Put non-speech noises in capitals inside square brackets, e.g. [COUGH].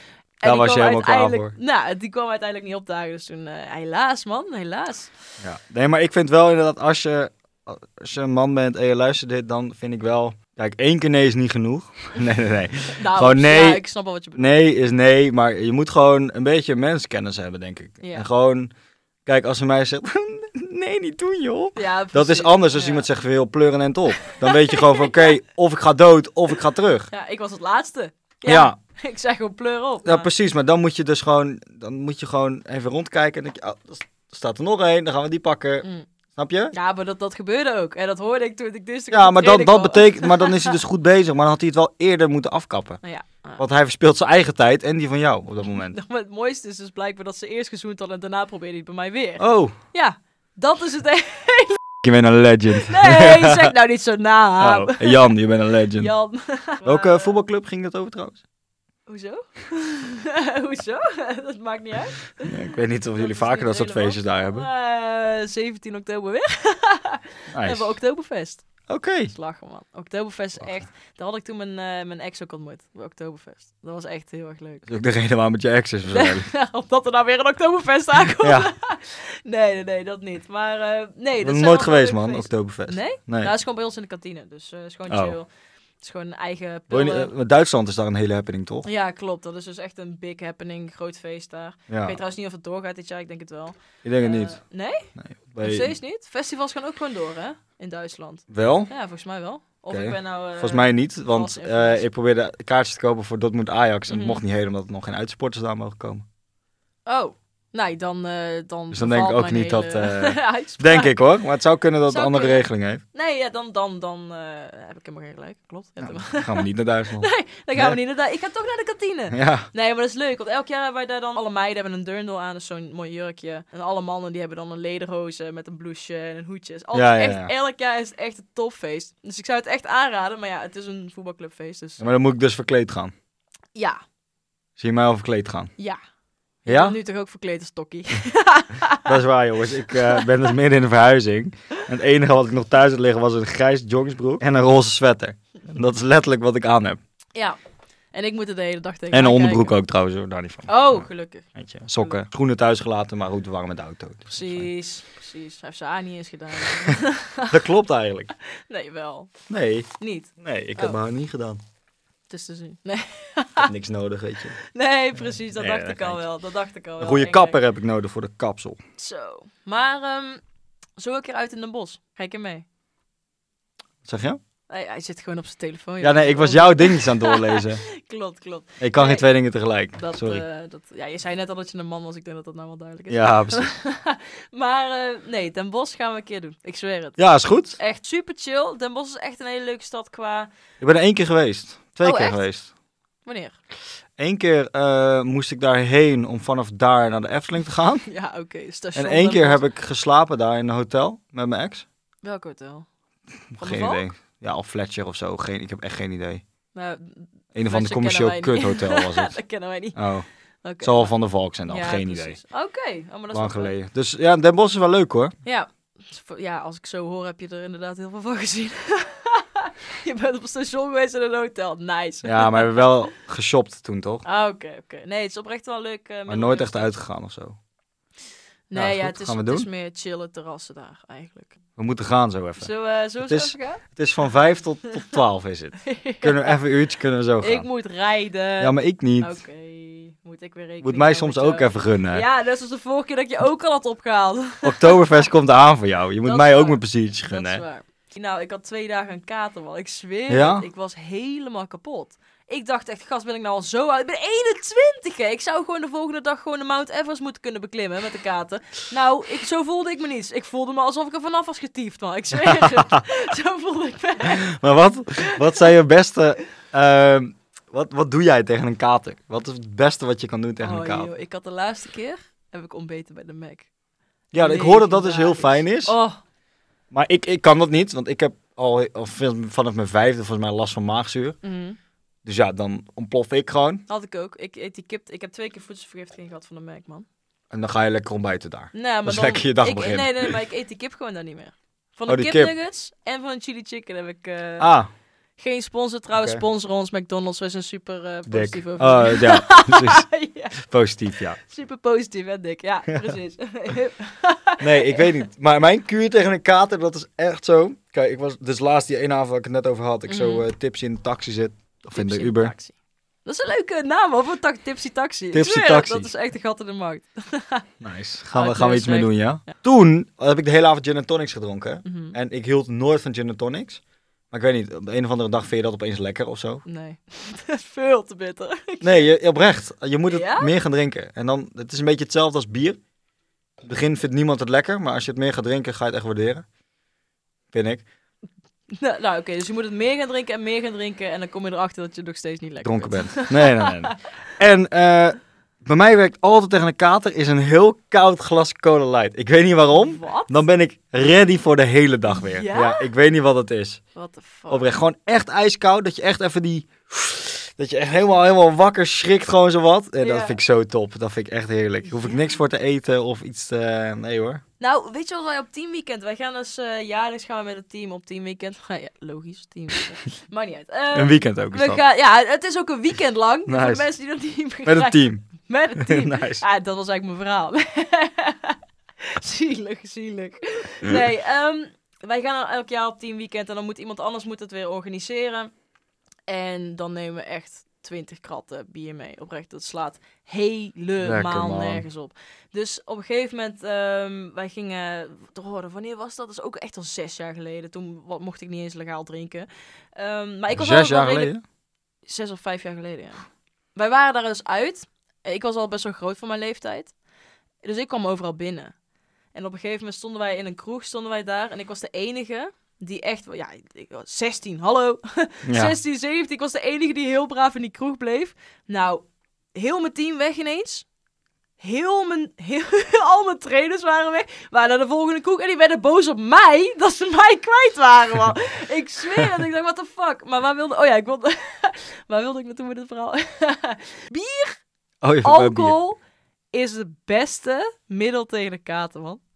Daar die was je kwam helemaal klaar uiteindelijk- Nou, die kwam uiteindelijk niet opdagen. Dus toen, eh, helaas man, helaas. Ja. Nee, maar ik vind wel inderdaad, als je, als je een man bent en je luistert dit, dan vind ik wel... Kijk, één keer nee is niet [LAUGHS] genoeg. [LAUGHS] Nee, nee, nee. Nou, Gewoon ja, nee. ik snap wel wat je bedoelt. Nee is nee, maar je moet gewoon een beetje menskennis hebben, denk ik. Ja. En gewoon, kijk, als een meisje zegt, [LAUGHS] nee, niet doen joh. Ja, Dat precies, is anders als ja. iemand zegt, wil pleuren en top. [LAUGHS] Dan weet je gewoon van, oké, of ik ga dood, of ik ga terug. Ja, ik was het laatste. Ja. Ja, ja, [LAUGHS] Ik zeg gewoon pleur op. maar- precies. Maar dan moet je dus gewoon, dan moet je gewoon even rondkijken. En denk je, oh, er staat er nog één, dan gaan we die pakken. Mm. Snap je? Ja, maar dat, dat gebeurde ook. En dat hoorde ik toen ik dus... Ja, maar, dan, dat betekent, maar dan is [LAUGHS] hij dus goed bezig. Maar dan had hij het wel eerder moeten afkappen. Nou ja, ah. Want hij verspeelt zijn eigen tijd en die van jou op dat moment. [LAUGHS] Maar het mooiste is dus blijkbaar dat ze eerst gezoend hadden en daarna probeerde hij het bij mij weer. Oh, Ja, dat is het. e- [LAUGHS] je bent een legend. [LAUGHS] Nee, zeg nou niet zo na. Oh, Jan, je bent een legend. Jan. [LAUGHS] Welke Maar- voetbalclub ging dat over trouwens? Hoezo? [LAUGHS] Hoezo? [LAUGHS] dat maakt niet uit. ik weet niet of Dat jullie is vaker niet dat soort relevant. feestjes daar hebben. Eh, 17 oktober weer. Hebben we Nice. Oktoberfest. Oké. Dat is lachen, man. Oktoberfest is Lachen. echt... Daar had ik toen mijn, eh, mijn ex ook ontmoet. Bij Oktoberfest. Dat was echt heel erg leuk. Dat is ook de reden waarom het je ex [LAUGHS] is waarschijnlijk. Omdat er nou weer een Oktoberfest aankomt. ja, [LAUGHS] Nee, nee, nee, dat niet. Maar eh, nee, ik dat ben is nooit geweest man, Oktoberfest. Nee? Nee. Nou, het is gewoon bij ons in de kantine. Dus eh, het is gewoon Oh. chill. Het is gewoon een eigen Wil je niet- pillen. eh, maar Duitsland is daar een hele happening toch? Ja, klopt. Dat is dus echt een big happening. Groot feest daar. Ik Ja, weet trouwens niet of het doorgaat dit jaar. Ik denk het wel. ik denk het Eh, niet. Nee? Nog Bij... steeds Eh, niet? Festivals gaan ook gewoon door, hè? In Duitsland. Wel? Ja, volgens mij wel. Of Oké. ik ben nou... eh, Volgens mij niet, want Valse eh, informatie. ik probeerde kaartjes te kopen voor Dortmund Ajax en dat Mhm. mocht niet helemaal omdat er nog geen uitsporters daar mogen komen. Oh. Nee, dan... eh, dan Dus dan denk ik bevalt ook mijn niet [LAUGHS] dat, eh, hele uitspraak. Denk ik hoor, maar het zou kunnen dat het Zou andere kunnen. regeling heeft. Nee, ja, dan, dan, dan eh, heb ik helemaal geen gelijk. Klopt. Ja, Nou, dan- dan gaan we niet naar Duitsland. [LAUGHS] Dan gaan we niet Nee. naar... daar. Ik ga toch naar de kantine. Ja, Nee, maar dat is leuk, want elk jaar hebben wij daar dan... Alle meiden hebben een dirndl aan, dus zo'n mooi jurkje. En alle mannen die hebben dan een lederhoze met een blouseje en een hoedje. Dus altijd, Ja, ja, ja. Echt, elk jaar is het echt een topfeest. Dus ik zou het echt aanraden, maar ja, het is een voetbalclubfeest, dus... Ja, maar dan moet ik dus verkleed gaan. Ja, Zie je mij al verkleed gaan? ja. Ja? Nu toch ook verkleed als tokkie. Dat is waar, jongens. Ik eh, ben dus midden in de verhuizing. En het enige wat ik nog thuis had liggen was een grijs joggingsbroek en een roze sweater. En dat is letterlijk wat ik aan heb. [LAUGHS] Ja. En ik moet er de hele dag tegen En een aankijken. onderbroek ook trouwens, hoor, daar niet van. Oh, gelukkig. Eentje. Sokken, schoenen thuis gelaten, maar goed, we waren met de auto. Dus dat is fijn. Precies, precies. Hij heeft ze aan niet eens gedaan. Dat klopt eigenlijk. nee, wel. Nee, Niet. nee, ik heb Oh. mijn haar niet gedaan. Het is te zien. Nee, [LAUGHS] Ik heb niks nodig, weet je. nee precies. Dat Nee, dacht dat ik al geintje. wel. Dat dacht ik al wel. Een goede Eng, kapper heb ik nodig voor de kapsel. eng. Zo. Maar ehm zo een keer uit in Den bos. Ga ik er mee? Zeg je? Hij, hij zit gewoon op zijn telefoon. Ja, nee, ik was jouw dingetjes aan het doorlezen. [LAUGHS] Klopt, klopt. Ik kan geen Nee. twee dingen tegelijk. Dat, Sorry. eh, dat, ja, je zei net al dat je een man was. Ik denk dat dat nou wel duidelijk is. Ja, precies. [LAUGHS] Maar eh, nee, Den Bos gaan we een keer doen. Ik zweer het. Ja, is goed. Echt super chill. Den Bos is echt een hele leuke stad qua... Ik ben er één keer geweest. Twee Oh, keer echt? geweest. Wanneer? [LAUGHS] Eén keer eh, moest ik daarheen om vanaf daar naar de Efteling te gaan. Ja, oké. Station En één Den keer Bosch. heb ik geslapen daar in een hotel met mijn ex. Welk hotel? Van de Geen Valk? idee. Ja, of Fletcher of zo. Geen, ik heb echt geen idee. Nou, Een of Fletcher ander kennen commercieel wij niet. kuthotel was [LAUGHS] het. dat kennen wij niet. Oh, Oké. het zal wel van de Valk zijn dan. Ja, geen idee. precies. Oké, oh, maar dat is wel Lang fijn. geleden. Dus ja, Den Bosch is wel leuk hoor. Ja. ja, als ik zo hoor heb je er inderdaad heel veel van [LAUGHS] gezien. je bent op een station geweest in een hotel. Nice. Ja, maar we hebben wel geshopt toen toch? Ah, Oké, oké. Nee, het is oprecht wel leuk. eh, Maar met nooit een- echt uitgegaan of zo. Nee, Ja, ja, goed, het, is, gaan we het is doen. meer chillen terrassen daar eigenlijk. We moeten gaan zo even. Zullen we, zullen we Het zo even gaan? Het is van vijf tot, tot twaalf is het. [LAUGHS] Kunnen we [LAUGHS] even een uurtje, kunnen we zo ik gaan. moet rijden. Ja, maar ik niet. Oké, moet ik weer rekening Moet mij houden soms met ook jou? even gunnen. Ja, net als de vorige keer dat je ook al had opgehaald. Oktoberfest komt aan voor jou. Je moet Dat mij is ook waar. mijn pleziertje Dat gunnen. is hè? waar. Nou, ik had twee dagen een katerwal. Ik zweer Ja? het, ik was helemaal kapot. Ik dacht echt, gast, ben ik nou al zo oud? Ik ben 21, hè. Ik zou gewoon de volgende dag gewoon de Mount Everest moeten kunnen beklimmen met de kater. Nou, ik, zo voelde ik me niet. Ik voelde me alsof ik er vanaf was getiefd, man. Ik zweer [LAUGHS] het. zo voelde ik me. echt. Maar wat, wat zijn je beste... ehm, wat, wat doe jij tegen een kater? Wat is het beste wat je kan doen tegen Oh, een kater? joh, ik had de laatste keer, heb ik ontbeten bij de Mac. Ja, ik hoor dat dat dus heel fijn is. Oh, Maar ik, ik kan dat niet, want ik heb al, al veel- vanaf mijn vijfde volgens mij last van maagzuur. mhm. Dus ja, dan ontplof ik gewoon. had ik ook. Ik, eet die kip, ik heb twee keer voedselvergiftiging gehad van de Mac, man. En dan ga je lekker ontbijten daar. Nee, Nou, maar is dan, lekker je dag ik, beginnen. Nee, nee, maar ik eet die kip gewoon dan niet meer. Van Oh, de die kip kip. nuggets en van een chili chicken heb ik eh, Ah, geen sponsor trouwens. Oké. Sponsor ons, McDonald's. We zijn super eh, dik. positief over. Oh, ja, precies. [LAUGHS] ja, Positief, ja. super positief, hè, Dick? [LAUGHS] Ja, precies. Nee, ik weet niet. Maar mijn kuur tegen een kater, dat is echt zo. Kijk, ik was dus laatst die ene avond waar ik het net over had. Ik zo Mhm. eh, tips in de taxi zit. Of in de Tipsy Uber. Taxi. Dat is een leuke naam, hoor. Voor ta- Tipsy Taxi. Ik Tipsy zweer het, Taxi. Dat is echt een gat in de markt. Nice. Gaan we, Uit gaan we iets mee Noordzee. doen, ja? Toen heb ik de hele avond gin and tonics gedronken. Mhm. En ik hield nooit van gin and tonics. Maar ik weet niet, op de een of andere dag vind je dat opeens lekker of zo. Nee, [LAUGHS] dat is veel te bitter. [LAUGHS] Nee, je, oprecht. Je moet het Ja? meer gaan drinken. En dan, het is een beetje hetzelfde als bier. het begin vindt niemand het lekker, maar als je het meer gaat drinken, ga je het echt waarderen. Vind ik. Nou, nou, oké, dus je moet het meer gaan drinken en meer gaan drinken. En dan kom je erachter dat je het nog steeds niet lekker Dronken vindt. bent. Nee, nee, nee. nee. En eh, bij mij werkt altijd tegen een kater is een heel koud glas Cola Light. Ik weet niet waarom. Wat? Dan ben ik ready voor de hele dag weer. Ja? ik weet niet wat het is. What the fuck? Oprecht, Oh. gewoon echt ijskoud. Dat je echt even die... Dat je echt helemaal, helemaal wakker schrikt, gewoon zo wat. En dat Ja. vind ik zo top. Dat vind ik echt heerlijk. Hoef ik niks voor te eten of iets te... Nee hoor. Nou, weet je wat wij op teamweekend... Wij gaan dus eh jaarlijks gaan we met het team op teamweekend. [LAUGHS] Ja, logisch, [LAUGHS] teamweekend. Maakt niet uit. Eh, Een weekend ook is we dat. gaan, ja, het is ook een weekend lang. Nice. Voor de mensen die dat niet begrijpen. Met het team. Met het [LAUGHS] team. [LAUGHS] Nice. Ah, dat was eigenlijk mijn verhaal. [LAUGHS] zielig, zielig. Nee, ehm, wij gaan elk jaar op teamweekend en dan moet iemand anders moet het weer organiseren. En dan nemen we echt 20 kratten bier mee. Oprecht, dat slaat Lekker, helemaal man. nergens op. Dus op een gegeven moment, ehm, wij gingen te horen, wanneer was dat? Dat is ook echt al zes jaar geleden. Toen wa- mocht ik niet eens legaal drinken. Ehm, maar ik was Zes wel jaar redelijk- geleden? zes of vijf jaar geleden, ja. Wij waren daar dus uit. Ik was al best wel groot voor mijn leeftijd. Dus ik kwam overal binnen. En op een gegeven moment stonden wij in een kroeg, stonden wij daar. En ik was de enige die echt... Ja, ik was 16, hallo. Ja. 16, 17. Ik was de enige die heel braaf in die kroeg bleef. Nou, heel mijn team weg ineens. Heel mijn, heel, [LAUGHS] al mijn trainers waren weg. Waren naar de volgende kroeg. En die werden boos op mij [LAUGHS] dat ze mij kwijt waren, [LAUGHS] man. ik zweer het. Ik dacht, what the fuck. Maar waar wilde... Oh ja, ik wilde... [LAUGHS] waar wilde ik naartoe met dit verhaal? Oh, je verkoopt bier. Alcohol is het beste middel tegen de kater, man.